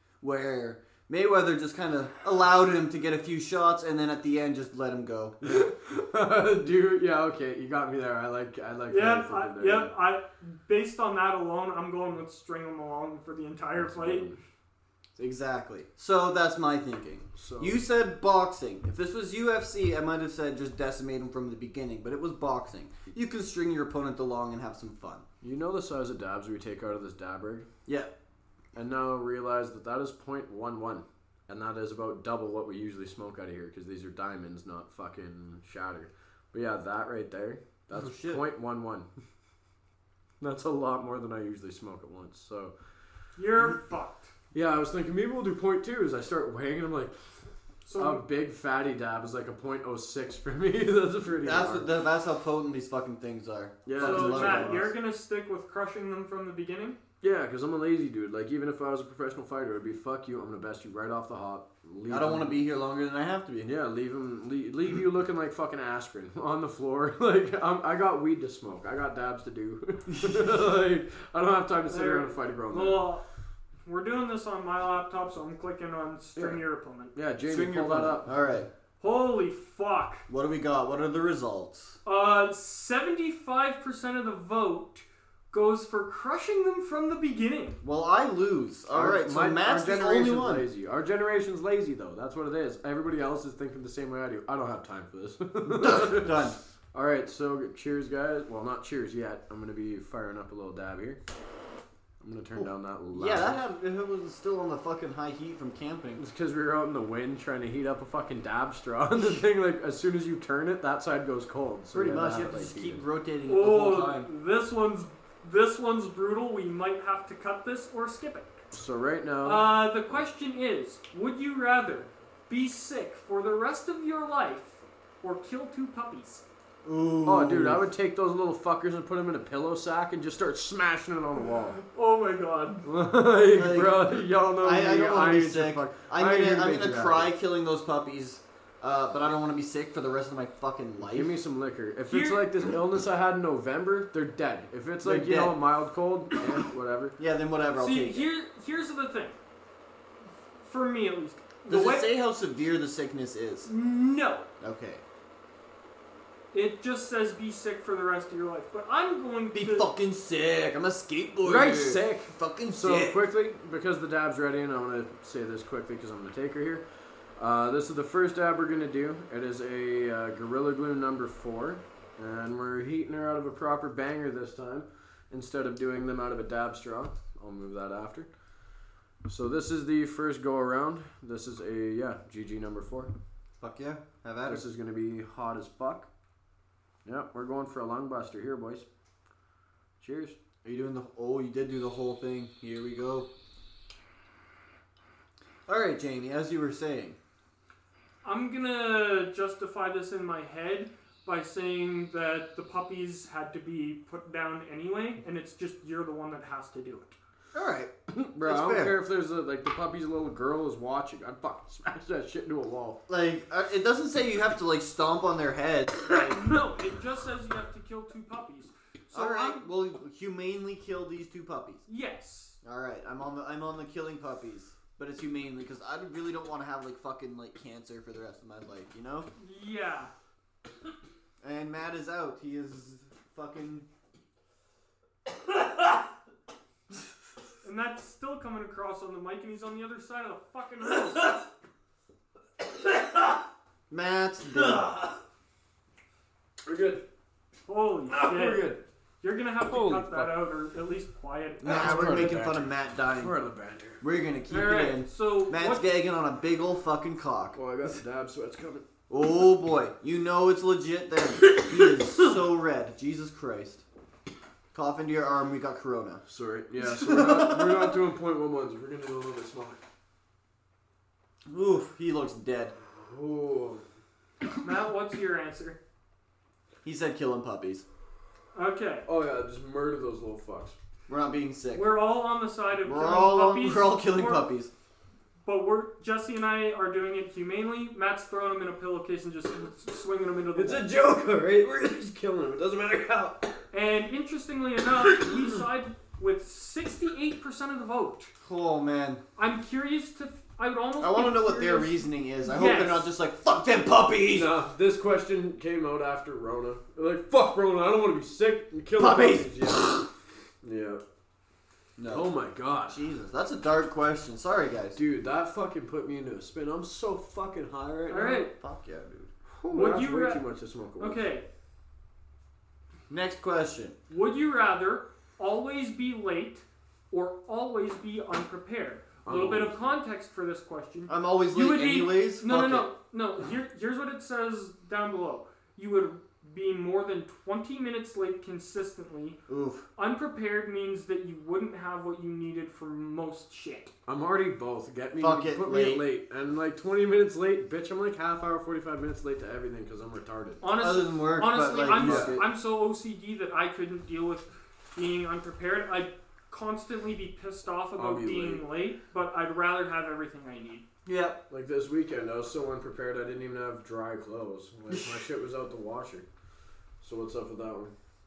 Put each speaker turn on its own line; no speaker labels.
where Mayweather just kind of allowed him to get a few shots and then at the end just let him go.
dude. Yeah, okay, you got me there. I like, I like. how you
Yeah,
put
I,
it there.
yeah. I based on that alone, I'm going with string them along for the entire fight.
Exactly. So that's my thinking.
So
You said boxing. If this was UFC, I might have said just decimate him from the beginning, but it was boxing. You can string your opponent along and have some fun.
you know the size of dabs we take out of this dab rig,
Yeah.
and now realize that that is 0.11, and that is about double what we usually smoke out of here because these are diamonds, not fucking shatter. But yeah, that right there, that's
Oh, shit.
0.11. That's a lot more than I usually smoke at once. So
You're fucked.
yeah, I was thinking maybe we'll do 0.2 as I start weighing, and I'm like,
Um,
a
So
big fatty dab is like a 0.06 for me. that's a pretty.
That's
hard.
what, that, that's how potent these fucking things are.
Yeah,
Fucking
so
love
Matt,
those.
you're gonna stick with crushing them from the beginning.
Yeah, because I'm a lazy dude. Like, even if I was a professional fighter, I'd be fuck you. I'm gonna best you right off the hop. Leave
I don't
him-
want to be here longer than I have to be.
Yeah, leave him. Leave, leave you looking like fucking aspirin on the floor. Like, I'm, I got weed to smoke. I got dabs to do. like, I don't have time to sit
There-
around and fight a grown man.
Well, we're doing this on my laptop, so I'm clicking on string your opponent.
Yeah, Jamie,
String your
pull that
opponent.
up.
All right.
Holy fuck!
What do we got? What are the results?
Uh, seventy-five percent of the vote goes for crushing them from the beginning.
Well, I lose. All
Our-
right. So
my-
Matt's
our
the only
generation's
one.
Lazy. Our generation's lazy though. That's what it is. Everybody else is thinking the same way I do. I don't have time for this.
Done.
All right, so cheers, guys. Well, not cheers yet. I'm gonna be firing up a little dab here. I'm gonna turn
Oh,
down that loud.
Yeah, that had, it was still on the fucking high heat from camping.
It's because we were out in the wind trying to heat up a fucking dab straw, and the thing like as soon as you turn it, that side goes cold. So
Pretty
we had
much, you have
have
to
it,
just
like,
keep
heated.
rotating it the whole
Oh,
time.
this one's this one's brutal. We might have to cut this or skip it.
So right now,
Uh, the question is: Would you rather be sick for the rest of your life or kill two puppies?
Ooh.
oh dude, I would take those little fuckers and put them in a pillow sack and just start smashing it on the wall.
Oh my god!
like,
Like,
bro, y'all know
I,
me.
I don't want to be
ain't your
sick.
fuck-
I'm
I ain't
gonna,
your
I'm
bitch
gonna
rabbit.
try killing those puppies, uh, but I don't want to be sick for the rest of my fucking life.
Give me some liquor. If it's
Here-
like this illness I had in November, they're dead. If it's like
They're
you know a
dead.
mild cold, eh, whatever.
yeah, then whatever. I'll
See,
take it.
here here's the thing. For me, at least, the
Does
way
it say how severe the sickness is?
no.
Okay.
It just says be sick for the rest of your life. But I'm going
Be
to.
fucking sick. I'm a skateboarder.
Right, sick.
Fucking
So
sick.
quickly, because the dab's ready, and I want to say this quickly because I'm going to take her here. Uh, this is the first dab we're going to do. It is a uh, Gorilla Glue number four, and we're heating her out of a proper banger this time instead of doing them out of a dab straw. I'll move that after. So this is the first go around. This is a yeah GG number four.
Fuck yeah. Have at
This
it.
is going to be hot as fuck. Yep, we're going for a lung buster here, boys. Cheers.
Are you doing the? Oh, you did do the whole thing. Here we go. All right, Jamie. As you were saying,
I'm gonna justify this in my head by saying that the puppies had to be put down anyway, and it's just you're the one that has to do it.
all right.
Bro,
That's
I don't
fair.
care if there's a, like the puppy's little girl is watching. I'd fucking smash that shit into a wall.
Like uh, it doesn't say you have to like stomp on their heads. Like,
no, it just says you have to kill two puppies. So
all right.
I'm-
We'll humanely kill these two puppies.
yes.
All right. I'm on the. I'm on the killing puppies. But it's humanely because I really don't want to have like fucking like cancer for the rest of my life, you know.
Yeah.
And Matt is out. He is fucking
And that's still coming across on the mic, and he's on the other side of the fucking room.
Matt's dead.
We're good.
Holy shit.
good.
You're gonna have to
Holy
cut that
fuck.
out, or at least quiet it.
Nah,
That's part
we're
of the
making fun
banter.
of Matt dying.
We're out of the banter.
We're gonna keep it in.
Alright, so
Matt's
what,
gagging on a big old fucking cock.
Oh, I got the dab, so it's coming.
Oh boy, you know it's legit then. He is so red. Jesus Christ. Cough into your arm. We got corona.
Sorry. Yeah, so we're not, we're not doing point one ones. We're going to do a little bit smaller.
Oof, he looks dead.
Oh.
Matt, what's your answer?
He said killing puppies.
Okay.
Oh, yeah, just murder those little fucks.
We're not being sick. We're,
We're all on the side of killing
all
puppies.
we're all killing
We're-
puppies.
But we're Jesse and I are doing it humanely. Matt's throwing them in a pillowcase and just swinging them into the.
It's
wall.
a joke, alright? We're just killing them. It doesn't matter how.
and interestingly enough, we side with 68% of the vote.
Oh man,
I'm curious to. I would almost.
I want to
be
know what their
curious-
reasoning is. I hope they're
Yes.
not just like fuck them puppies.
No, this question came out after Rona. They're like, fuck Rona, I don't want to be sick and kill the
Puppies.
Yeah. yeah. Oh
No.
my gosh.
Jesus, that's a dark question. Sorry guys.
Dude, that fucking put me into a spin. I'm so fucking high right
All
now.
right.
Fuck yeah, dude.
Whew,
Would
that's
you
way
ra-
too much to smoke away.
Okay.
Next question.
Would you rather always be late or always be unprepared? A little bit of context for this question.
I'm always
You
late
would be-
anyways.
No,
Oh. Fuck it.
no, no, no. Here, here's what it says down below. You would be more than 20 minutes late consistently.
Oof.
Unprepared means that you wouldn't have what you needed for most shit.
I'm already both. Get me
Fuck it,
put
late.
me late. And like 20 minutes late, bitch, I'm like half hour, 45 minutes late to everything because I'm retarded.
Other
Honestly,
than work,
honestly,
but like,
I'm,
fuck it.
I'm so OCD that I couldn't deal with being unprepared. I'd constantly be pissed off about
be
being late. but I'd rather have everything I need.
yeah.
Like this weekend, I was so unprepared I didn't even have dry clothes. Like my shit was out the washer. So what's up with that one?